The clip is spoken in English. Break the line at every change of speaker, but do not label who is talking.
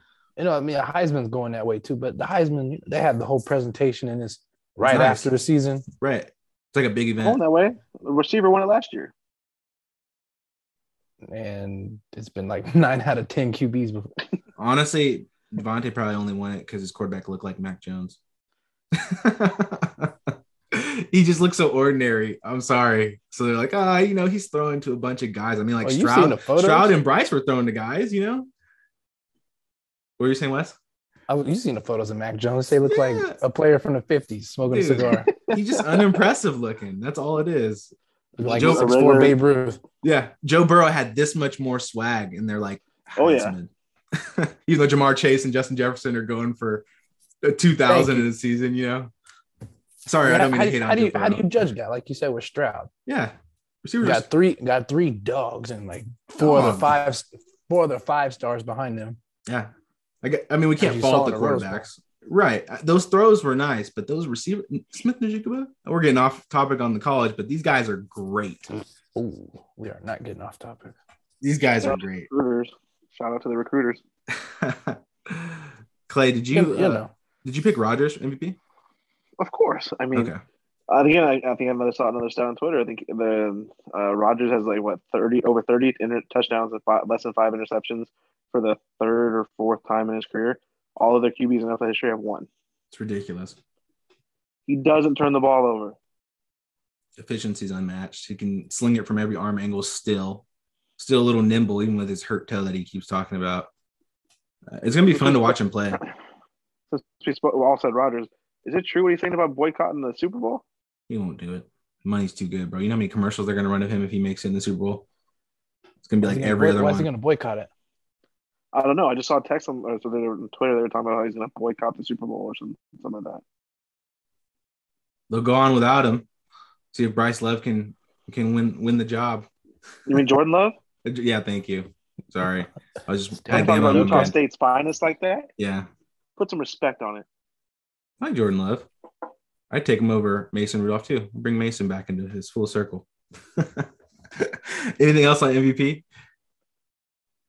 You know, I mean, Heisman's going that way too. But the Heisman, they have the whole presentation, and it's right
nice.
after the season.
right. It's like a big
Going
event.
that way. The receiver won it last year.
And it's been like nine out of ten QBs before.
Honestly, Devontae probably only won it because his quarterback looked like Mac Jones. he just looks so ordinary. I'm sorry. So they're like, ah, you know, he's throwing to a bunch of guys. I mean, like
Oh, you've
Stroud.
seen the photos?
Stroud and Bryce were throwing to guys, you know. What were you saying, Wes?
I was, you seen the photos of Mac Jones? They look
Yeah.
like a player from the '50s smoking
Dude.
a cigar,
He's just unimpressive looking. That's all it is.
like
Joe-
six four Babe Ruth.
Yeah. Joe Burrow had this much more swag, and they're like,
Oh, yeah.
yeah. Even though Jamar Chase and Justin Jefferson are going for uh, 2,000
Thank
in a season, you know. Sorry, I
Man,
don't mean
how,
to hate
how
on
do you
Joe
how do you
Burrow.
judge that? Like you said with Stroud,
Yeah. Receivers.
got three got three dogs and like four of
Oh.
the five four of the five stars behind them.
Yeah. I, get, I mean, we can't
you saw
fault
in
the
the Rose Bowl.
quarterbacks. Right. Uh, Those throws were nice, but those receiver Smith Najikuba, we're getting off topic on the college, but these guys are great.
Ooh, we are not getting off topic.
These guys are great.
Recruiters. Shout out to the recruiters.
Clay, did you,
You, you
uh,
know,
did you pick Rogers MVP?
Of course. I mean,
Okay.
I think I, I think I might have saw another stat on Twitter. I think the uh, Rogers has like what thirty over thirty inter- touchdowns and five, less than five interceptions for the third or fourth time in his career. All of their QBs in NFL history have won.
It's ridiculous.
He doesn't turn the ball over.
Efficiency's unmatched. He can sling it from every arm angle still. Still a little nimble, even with his hurt toe that he keeps talking about. Uh, it's going to be fun to watch him play.
Since we, spoke, we all said Rogers, is it true what he's saying about boycotting the Super Bowl?
He won't do it. Money's too good, bro. You know how many commercials they're going to run of him if he makes it in the Super Bowl? It's going to be like
Why's he gonna
every
boy-
other
why's he
one.
going to boycott it?
I don't know. I just saw a text on or so they were on Twitter. They were talking about how he's going to boycott the Super Bowl or something, something like that.
They'll go on without him. See if Bryce Love can can win win the job. Uh,
You mean Jordan Love?
Yeah, thank you. Sorry, I was just
Talking
had Bama
about
on my
Utah
mind.
State's finest like that?
Yeah,
Put some respect on it.
I like Jordan Love. I'd take him over Mason Rudolph too. Bring Mason back into his full circle. Anything else on MVP?